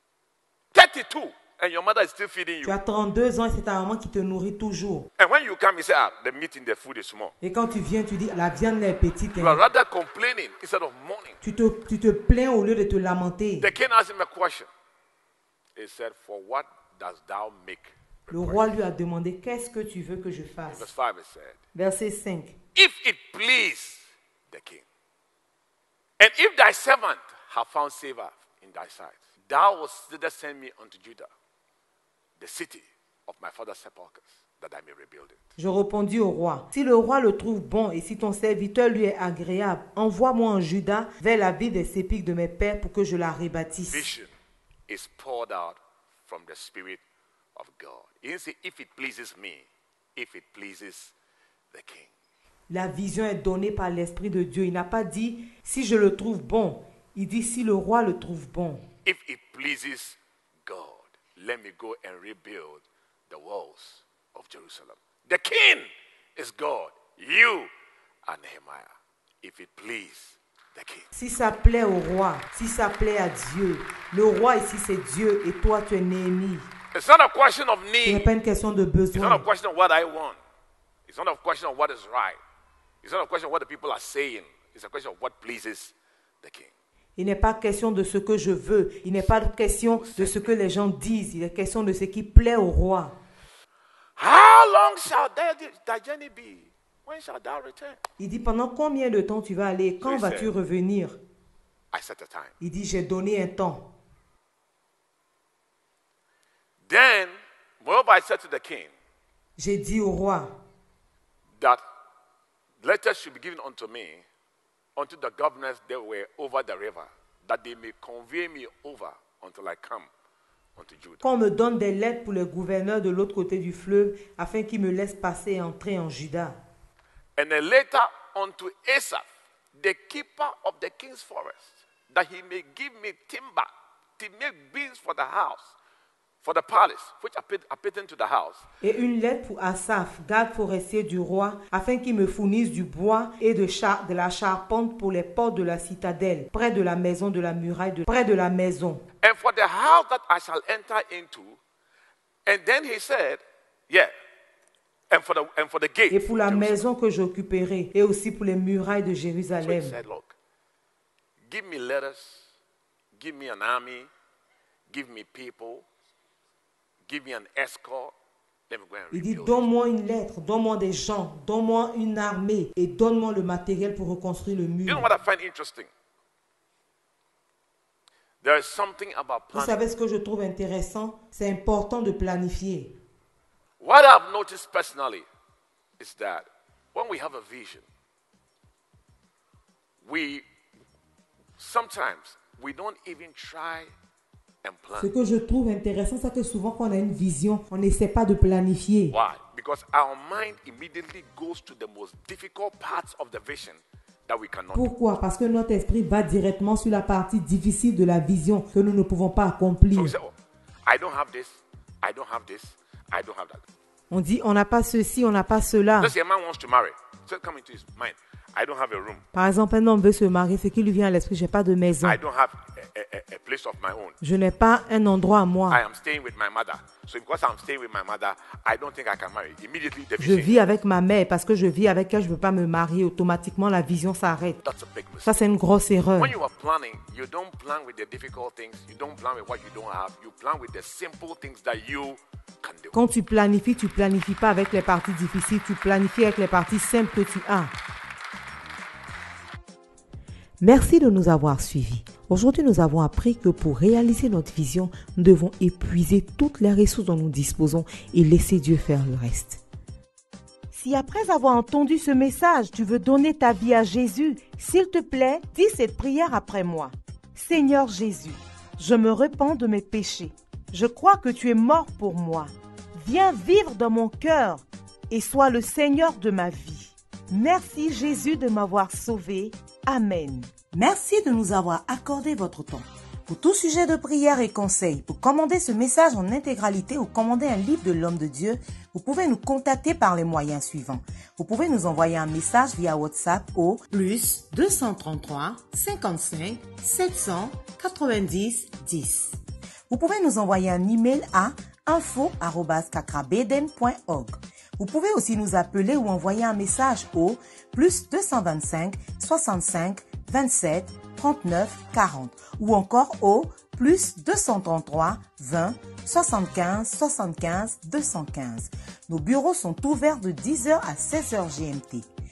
32 and your mother is still feeding Tu you. as 32 ans et c'est ta maman qui te nourrit toujours. And when you come, you say, ah, the meat in the food is small. Et quand tu viens, tu dis, la viande est petite. You hein. are rather complaining instead of mourning. Tu te, tu te plains au lieu de te lamenter. The king asked him a question. He said, For what does thou make? Le roi lui a demandé, qu'est-ce que tu veux que je fasse? Verse 5 it said, Verset 5. If it please the king, and if thy servant have found favor in thy sight, thou wilt send me unto Judah, the city of my father's sepulchres, that I may rebuild it. Je répondis au roi, si le roi le trouve bon et si ton serviteur lui est agréable, envoie-moi en Juda vers la ville des sépulcres de mes pères pour que je la rebâtisse. Vision is poured out from the Spirit of God. Didn't say, if it pleases me, if it pleases the king. La vision est donnée par l'Esprit de Dieu. Il n'a pas dit si je le trouve bon. Il dit si le roi le trouve bon. If it pleases God, let me go and rebuild the walls of Jerusalem. The king is God. You are Nehemiah. If it please the king. Si ça plaît au roi, si ça plaît à Dieu, le roi ici c'est Dieu et toi tu es Néhémie. It's not a question of Ce n'est need. pas une question de It's not a besoin. question of what I want. It's not a question of what is right. It's not a question of what the people are saying. It's a question of what pleases the king. Il n'est pas question de ce que je veux. Il n'est pas question de ce que les gens disent. Il est question de ce qui plaît au roi. How long shall thy, journey be? When shall thou return? Il dit pendant combien de temps tu vas aller? Quand vas-tu revenir? I set a time. Il dit j'ai donné un temps. Then, moreover, I said to the king J'ai dit au roi that letters should be given unto me, unto the governors that were over the river, that they may convey me over until I come unto Judah. qu'on me donne des lettres pour les gouverneurs de l'autre côté du fleuve afin qu'ils me laissent passer et entrer en Juda. And a letter unto Asaph, the keeper of the king's forest, that he may give me timber to make beams for the house, for the palace, which to the house, Et une lettre pour Asaph, garde forestier du roi, afin qu'il me fournisse du bois et de, char- de la charpente pour les portes de la citadelle, près de la maison de la muraille, de- près de la maison. and for the house that I shall enter into. And then he said, Yeah, and for the and for the gate. Et pour la maison que j'occuperai, et aussi pour les murailles de So he Jérusalem. said, Look, give me letters, give me an army, give me people, give me an escort. Let me go and Il dit, rebuild. donne-moi une lettre, donne-moi des gens, donne-moi une armée et donne-moi le matériel pour reconstruire le You know mur. what I find interesting? There is something about Vous planning. savez ce que je trouve intéressant? C'est important de planifier. What I've noticed personally is that when we have a vision, we sometimes we don't even try Ce que je trouve intéressant, c'est que souvent quand on a une vision, on n'essaie pas de planifier. Why? Because our mind immediately goes to the most difficult parts of the vision that we cannot do. Pourquoi? Parce que notre esprit va directement sur la partie difficile de la vision que nous ne pouvons pas accomplir. say, oh, I don't have this, I don't have this, I don't have that. On dit, on n'a pas ceci, on n'a pas cela. Let's say a man wants to marry. So come into his mind. I don't have a room. Par exemple, un homme veut se marier, ce qui lui vient à l'esprit, j'ai pas de maison. I don't have a, a- a- a place of my own. Je n'ai pas un endroit à I moi. am staying with my mother. So because I'm staying with my mother, I don't think I can marry. Immediately the Je vis avec ma mère parce que je vis avec elle, je ne peux pas me marier. Automatiquement, la vision s'arrête. That's a big Ça, c'est une grosse erreur. When you are planning, you don't plan with the difficult things. You don't plan with what you don't have. You plan with the simple things that you can do. Quand tu planifies, tu planifies pas avec les parties difficiles, tu planifies avec les parties simples que tu as. Merci de nous avoir suivis. Aujourd'hui, nous avons appris que pour réaliser notre vision, nous devons épuiser toutes les ressources dont nous disposons et laisser Dieu faire le reste. Si après avoir entendu ce message, tu veux donner ta vie à Jésus, s'il te plaît, dis cette prière après moi. Seigneur Jésus, je me repens de mes péchés. Je crois que tu es mort pour moi. Viens vivre dans mon cœur et sois le Seigneur de ma vie. Merci Jésus de m'avoir sauvé. Amen. Merci de nous avoir accordé votre temps. Pour tout sujet de prière et conseil, pour commander ce message en intégralité ou commander un livre de l'homme de Dieu, vous pouvez nous contacter par les moyens suivants. Vous pouvez nous envoyer un message via WhatsApp au plus 233 55 790 10. Vous pouvez nous envoyer un email à info@kakrabeden.org. Vous pouvez aussi nous appeler ou envoyer un message au plus 225 65 27 39 40 ou encore au plus 233 20 75 75 215. Nos bureaux sont ouverts de 10h à 16h GMT.